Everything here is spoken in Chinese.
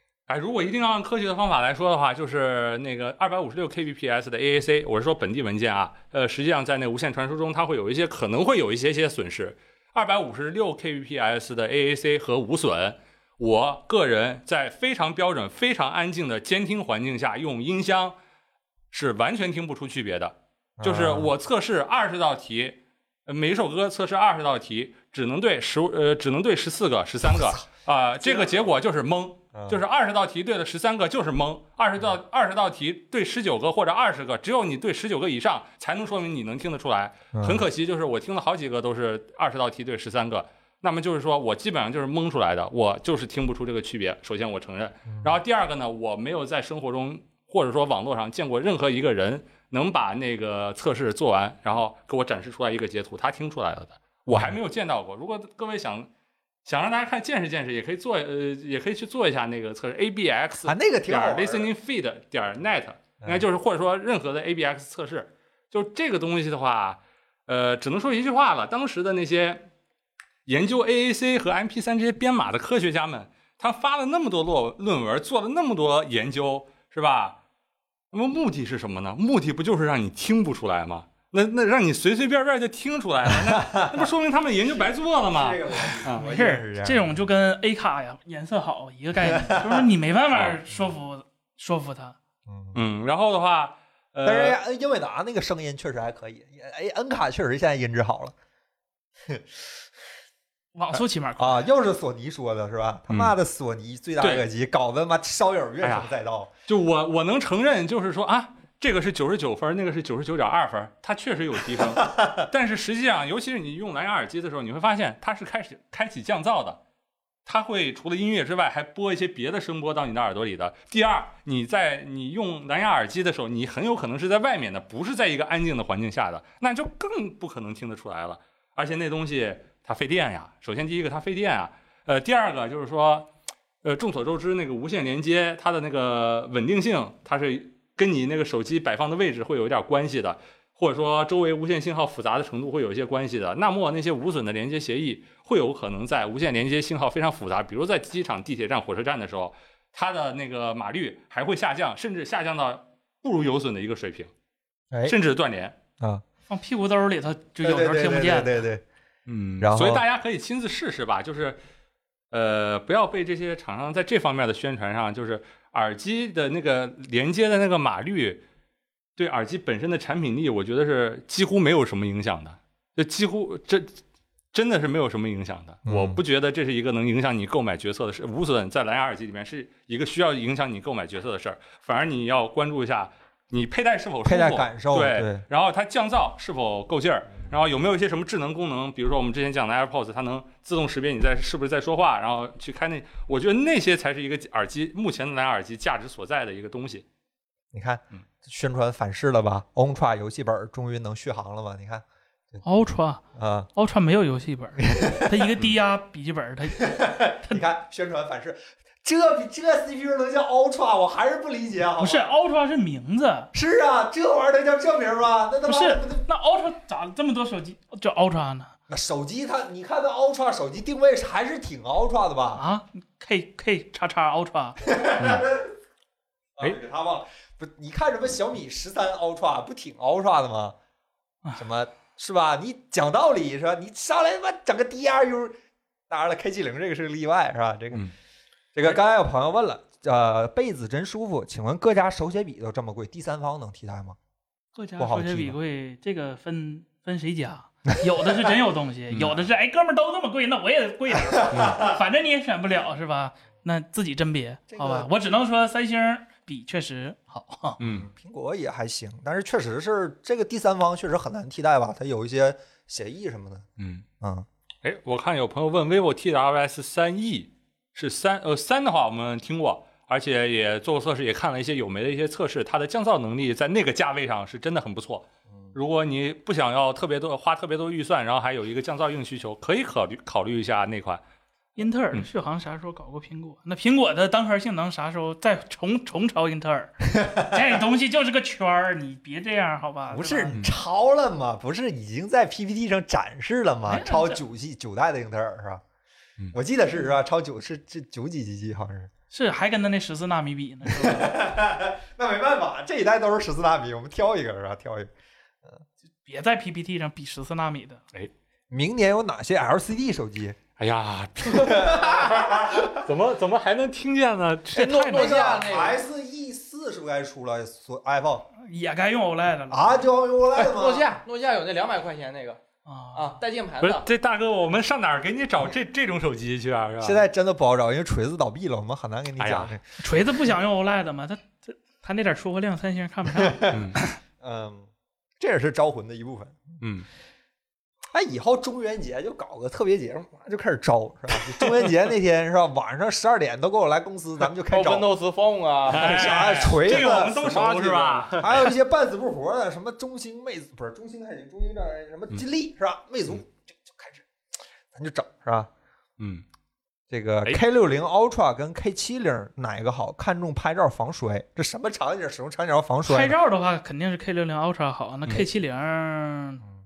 哎，如果一定要按科学的方法来说的话，就是那个二百五十六 kbps 的 AAC，我是说本地文件啊，呃，实际上在那无线传输中，它会有一些可能会有一些些损失。二百五十六 kbps 的 AAC 和无损，我个人在非常标准、非常安静的监听环境下用音箱是完全听不出区别的。就是我测试二十道题，呃每一首歌测试二十道题，只能对十呃只能对十四个、十三个啊、这个结果就是蒙，啊就是二十道题对了十三个就是蒙，二十道二十道题对十九个或者二十个，只有你对十九个以上才能说明你能听得出来。嗯很可惜，就是我听了好几个都是二十道题对十三个，那么就是说我基本上就是蒙出来的，我就是听不出这个区别。首先我承认，然后第二个呢，我没有在生活中或者说网络上见过任何一个人能把那个测试做完，然后给我展示出来一个截图，他听出来了的，我还没有见到过。如果各位想想让大家看见识见识，也可以做呃，也可以去做一下那个测试 ABX 啊，那 个挺点好儿玩的。嗯 listening feed 点儿 net，应该就是或者说任何的 ABX 测试，就这个东西的话，呃，只能说一句话了，当时的那些研究 AAC 和 MP3 这些编码的科学家们，他发了那么多论论文，做了那么多研究，是吧？那么目的是什么呢？目的不就是让你听不出来吗？那那让你随随便便就听出来了，那那不说明他们研究白做了啊 吗？个没事儿，啊这种就跟 A 卡呀颜色好一个概念，就是你没 办法说服说服他。嗯，嗯，然后的话，呃，但是英伟达那个声音确实还可以，哎，N 卡确实现在音质好了网速起 码快啊，又是索尼说的是吧？他嗯妈的，索尼最大对恶极，搞得妈烧友怨哎呀声载道。就我我能承认，就是说啊，这个是九十九分，那个是九十九点二分， 它确实有提升，但是实际上，尤其是你用蓝牙耳机的时候，你会发现它是开始开启降噪的，它会除了音乐之外，还播一些别的声波到你的耳朵里的。第二，你在你用蓝牙耳机的时候，你很有可能是在外面的，不是在一个安静的环境下的，那就更不可能听得出来了。而且那东西它费电呀，首先第一个它费电啊，呃，第二个就是说，呃，众所周知，那个无线连接它的那个稳定性，它是跟你那个手机摆放的位置会有一点关系的，或者说周围无线信号复杂的程度会有一些关系的。那么那些无损的连接协议会有可能在无线连接信号非常复杂，比如在机场、地铁站、火车站的时候，它的那个码率还会下降，甚至下降到不如有损的一个水平，哎甚至断联。放屁股兜里头就有时候听不见。对对对，嗯然后所以大家可以亲自试试吧，就是呃，不要被这些厂商在这方面的宣传上，就是耳机的那个连接的那个码率，对耳机本身的产品力，我觉得是几乎没有什么影响的，就几乎这。真的是没有什么影响的，嗯我不觉得这是一个能影响你购买决策的事。无损在蓝牙耳机里面是一个需要影响你购买决策的事儿，反而你要关注一下你佩戴是否舒服，佩戴感受对，对然后它降噪是否够劲儿，然后有没有一些什么智能功能，比如说我们之前讲的 AirPods，它能自动识别你在是不是在说话，然后去开那，我觉得那些才是一个耳机目前的蓝牙耳机价值所在的一个东西。你看嗯宣传反噬了吧？Ultra 游戏本儿终于能续航了吧？你看 Ultra 啊， Ultra 没有游戏本，它一个低压笔记本，它 你看宣传反噬，这这 CPU 能叫 Ultra，我还是不理解，好吧啊不是 Ultra 是名字，是啊，这玩意儿能叫这名儿吗？那他不妈是那 Ultra 咋这么多手机叫 Ultra 呢？那手机它，你看那 Ultra 手机定位还是挺 Ultra 的吧？啊，K K 叉叉 Ultra 哎，给他忘了，不，你看什么小米十三 Ultra 不挺 Ultra 的吗？什么是吧？你讲道理是吧？你上来他妈整个 DRU，当然了，K 七零这个是个例外是吧？这个、嗯这个刚才有朋友问了，呃，被子真舒服，请问各家手写笔都这么贵，第三方能替代吗？各家不好手写记笔吧贵，这个分分谁家？有的是真有东西，嗯有的是哎哥们儿都那么贵，那我也贵点儿，嗯反正你也选不了是吧？那自己甄别这个好吧，我只能说三星笔确实好，嗯，苹果也还行，但是确实是这个第三方确实很难替代吧？它有一些协议什么的，嗯，嗯，哎，我看有朋友问 vivo TWS 三 E 是三呃三的话，我们听过，而且也做过测试，也看了一些有媒的一些测试，它的降噪能力在那个价位上是真的很不错。嗯如果你不想要特别多花特别多预算，然后还有一个降噪硬需求，可以考虑考虑一下那款。英特尔嗯的续航啥时候搞过苹果？那苹果的单核性能啥时候再重重超英特尔？ 这东西就是个圈儿，你别这样好吧？不啊对是吧嗯超了吗？不是已经在 PPT 上展示了吗没？有超这九系九代的英特尔是吧嗯？我记得是是吧？超九是这九几几几好像是。是还跟他那十四纳米比呢？是吧 那没办法，这一代都是十四纳米，我们挑一个是吧？挑一个。别在 PPT 上比十四纳米的，明年有哪些 LCD 手机？哎 呀，怎么怎么还能听见呢？这诺太诺难基亚那个 SE E 四是不是该出了？所 iPhone 也该用 OLED 了啊，就要用 OLED 吗？诺基亚，诺基亚有那两百块钱那个啊！啊，带键盘不是的，这大哥，我们上哪儿给你找这这种手机去啊？是吧？现在真的不好找，因为锤子倒闭了，我们很难给你哎讲呀这。锤子不想用 OLED 吗？他他他那点出货量，三星看不上。嗯嗯，这也是招魂的一部分。嗯，哎，以后中元节就搞个特别节目，妈就开始招，是吧？中元节那天是吧？晚上十二点都给我来公司，咱们就开包括招。 Windows Phone 啊，哎啥锤子、这个我们都熟是吧？还有一些半死不活的，什么中兴魅族不是中兴还行，中兴这儿什么金立是吧？魅族嗯就就开始，咱就整是吧？嗯，这个哎 K 六零 Ultra 跟 K 七零哪个好？看重拍照防摔，这什么场景使用场景要防摔呢？拍照的话，肯定是 K 6 0 Ultra 好。那嗯 K 7 0